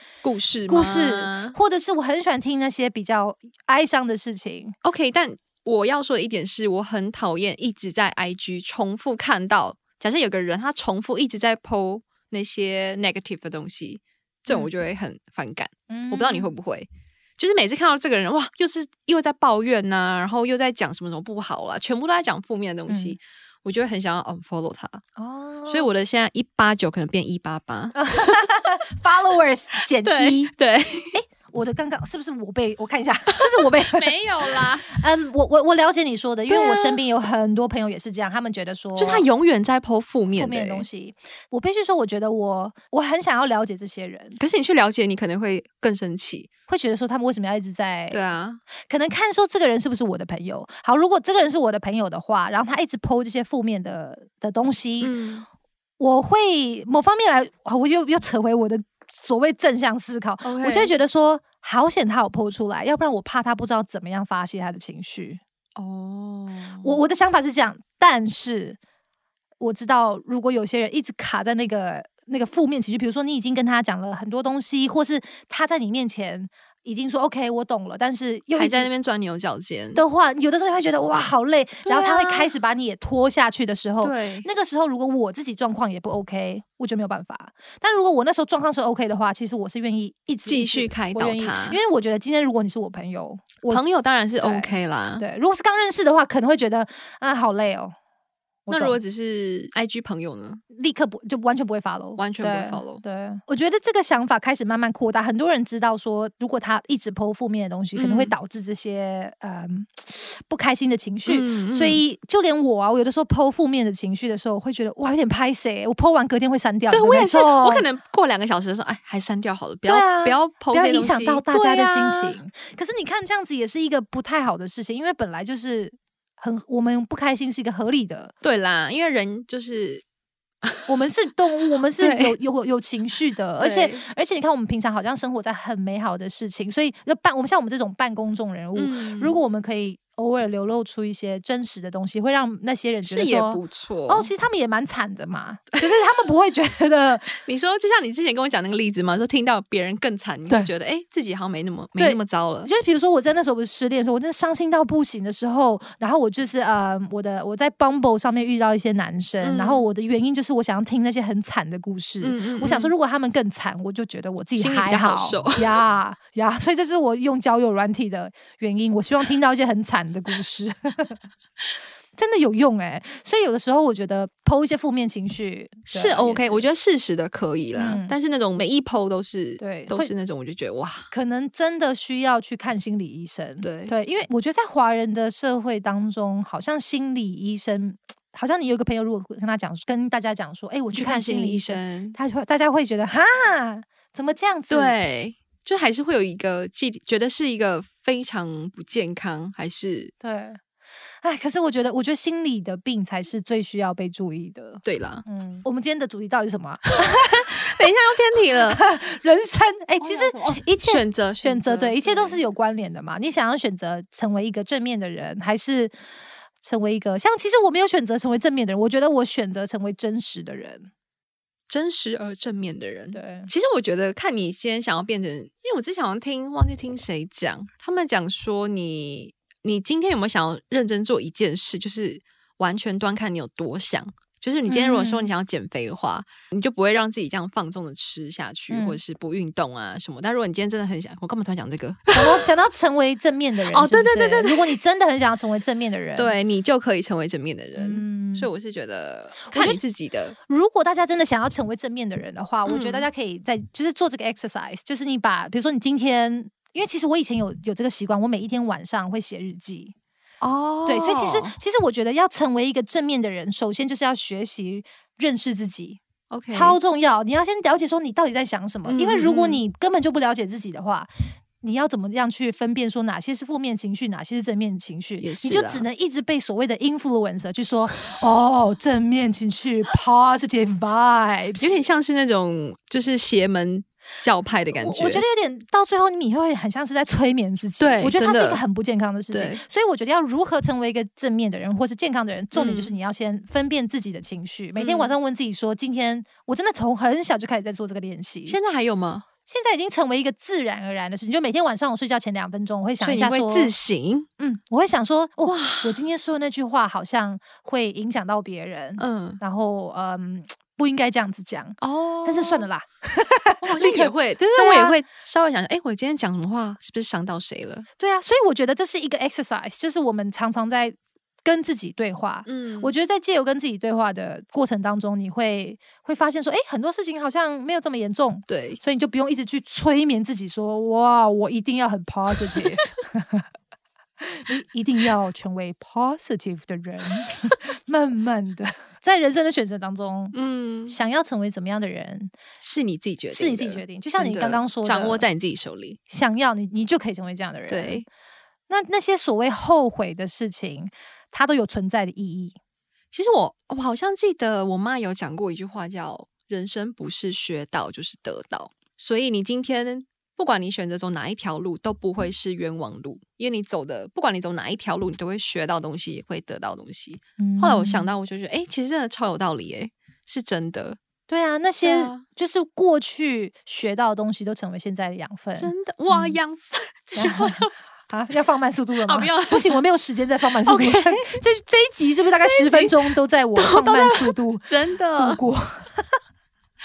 故事故事吗，或者是我很喜欢听那些比较哀伤的事情。 OK，但我要说的一点是，我很讨厌一直在 IG 重复看到，假设有个人他重复一直在 PO 那些 negative 的东西，这种我就会很反感。嗯我不知道你会不会，就是每次看到这个人哇，又是又在抱怨呐、然后又在讲什么什么不好啦，全部都在讲负面的东西。我就会很想要 unfollow 他，嗯哦，所以我的现在一八九可能变一八八， followers 减一对， 对，我的刚刚是不是我被我看一下，是不是我被没有啦，嗯，我我我了解你说的，因为对啊我身边有很多朋友也是这样，他们觉得说，就他永远在 PO 负面负的面的欸东西，我必须说，我觉得我我很想要了解这些人，可是你去了解，你可能会更生气。会觉得说他们为什么要一直在，对啊，可能看说这个人是不是我的朋友。好，如果这个人是我的朋友的话，然后他一直剖这些负面的的东西，嗯我会某方面来，啊我又又扯回我的所谓正向思考 OK 我就会觉得说，好险他有剖出来，要不然我怕他不知道怎么样发泄他的情绪。哦，我我的想法是这样，但是我知道，如果有些人一直卡在那个那个负面情绪，比如说你已经跟他讲了很多东西，或是他在你面前已经说 OK 我懂了，但是又还一在那直边钻牛角尖。的话，有的时候你会觉得哇好累，对然后他会啊开始把你也拖下去的时候。对，那个时候，如果我自己状况也不 OK，我就没有办法。但如果我那时候状况是 OK 的话，其实我是愿意一直继一直续开我导愿意他因为我觉得今天如果你是我朋友，我朋友当然是对 OK 啦。对，如果是刚认识的话，可能会觉得啊好累哦。我那如懂果只是 IG 朋友呢？立刻不就完全不会 follow，完全不会对 follow 对，我觉得这个想法开始慢慢扩大，很多人知道说，如果他一直剖负面的东西，可能会嗯导致这些嗯 不开心的情绪。嗯所以，就连我啊，我有的时候剖负面的情绪的时候，我会觉得哇，有点拍谁，我剖完隔天会删掉。对的我那也是，种我可能过两个小时的时候，哎，还删掉好了，不要、对啊不要 PO 不要这些影东响西到大家的对心。啊情。可是你看，这样子也是一个不太好的事情，因为本来就是很我们不开心是一个合理的，对啦，因为人就是我们是动物，我们是对有有有情绪的，而且对而且你看，我们平常好像生活在很美好的事情，所以就办我们像我们这种半公众人物，嗯如果我们可以偶尔流露出一些真实的东西，会让那些人觉是得也说。不错哦，其实他们也蛮惨 的嘛，就是他们不会觉得你说，就像你之前跟我讲那个例子嘛，说听到别人更惨，你对会觉得哎，自己好像没那么没对那么糟了。就是比如说我在那时候不是失恋的时候，我真的伤心到不行的时候，然后我就是呃，我的我在 Bumble 上面遇到一些男生，嗯然后我的原因就是我想要听那些很惨的故事，嗯我想说，如果他们更惨，我就觉得我自己心里比还较好好受呀呀，所以这是我用交友软体的原因。我希望听到一些很惨的故事， 真的有用哎、所以有的时候我觉得剖一些负面情绪是 OK，我觉得得适时的可以啦，啊嗯但是那种每一 PO 都是对都会是那种，我就觉得哇，可能真的需要去看心理医生。对对，因为我觉得在华人的社会当中，好像心理医生，好像你有一个朋友，如果跟他讲，跟大家讲说，哎、我我去看心理医生，生，他就会大家会觉得哈，怎么这样子？。对，就还是会有一个既觉得是一个非常不健康，还是对，哎，可是我觉得，我觉得心理的病才是最需要被注意的。对 啦，嗯，我们今天的主题到底是什么啊？ 等一下又偏题了。人生，哎、其实哦一切选择选择对，一切都是有关联的嘛。你想要选择成为一个正面的人，还是成为一个像？其实我没有选择成为正面的人，我觉得我选择成为真实的人。真实而正面的人。 对，其实我觉得，看你先想要变成，因为我之前好像听忘记听谁讲，他们讲说你你今天有没有想要认真做一件事，就是完全端看你有多想。就是你今天如果说嗯你想要减肥的话，你就不会让自己这样放纵的吃下去，嗯或者是不运动啊什么。但如果你今天真的很想，我干嘛突然讲这个？ 想到想到成为正面的人哦是对不对是对对对如果你真的很想要成为正面的人，，对你就可以成为正面的人。嗯所以我是觉得看你自己的，如果大家真的想要成为正面的人的话，我觉嗯得大家可以在就是做这个 exercise，就是你把比如说你今天。因为其实我以前有有这个习惯，我每一天晚上会写日记，哦对，所以其实其实我觉得要成为一个正面的人，首先就是要学习认识自己， OK 嗯超重要。你要先了解说你到底在想什么，因为如果你根本就不了解自己的话，你要怎么样去分辨说哪些是负面情绪，哪些是正面情绪也？你是就啦只能一直被所谓的 influencer 去说 哦，正面情绪 positive 有 vibes。点像是那种就是邪门教派的感我觉。我觉得有点到最后，你会很像是在催眠自己。对我觉得它真的是一个很不健康的事情对。嗯所以我觉得要如何成为一个正面的人，或是健康的人，重点就是你要先分辨自己的情绪。每天晚上问自己说：今天我真的从很小就开始在做这个练习。现在还有吗？现在已经成为一个自然而然的事情。就每天晚上我睡觉前两分钟，我会想所一以你下会说，自省，嗯，我会想说，哇哇，我今天说的那句话好像会影响到别人，嗯，然后嗯，不应该这样子讲。哦但是算了，啦，我好像也会，但是对我也啊会稍微想，哎，我今天讲什么话，是不是伤到谁了？对啊，所以我觉得这是一个 exercise，就是我们常常在跟自己对话。嗯我觉得在借由跟自己对话的过程当中，你会会发现说，哎，很多事情好像没有这么严重，对，所以你就不用一直去催眠自己说，哇，我一定要很 positive，你一定要成为 positive 的人， 慢慢的在人生的选择当中。嗯，想要成为怎么样的人，是你自己决定的，是你自己决定。就像你真的刚刚说的，掌握在你自己手里。想要你，你就可以成为这样的人。对，，那那些所谓后悔的事情，它都有存在的意义。其实我我好像记得我妈有讲过一句话，叫“人生不是学到就是得到”，所以你今天。不管你选择走哪一条路，都不会是冤枉路，因为你走的，不管你走哪一条路，你都会学到东西，也会得到东西。后来我想到，到，我就觉得，哎、其实真的超有道理、诶是真的，对啊，那些啊就是过去学到的东西，都成为现在的养分。真的哇，嗯养分， 这句话啊，要放慢速度了吗？嗯哦不要不行，我没有时间再放慢速 度。OK 这这一集是不是大概十分钟都 在我放慢速度真度的过？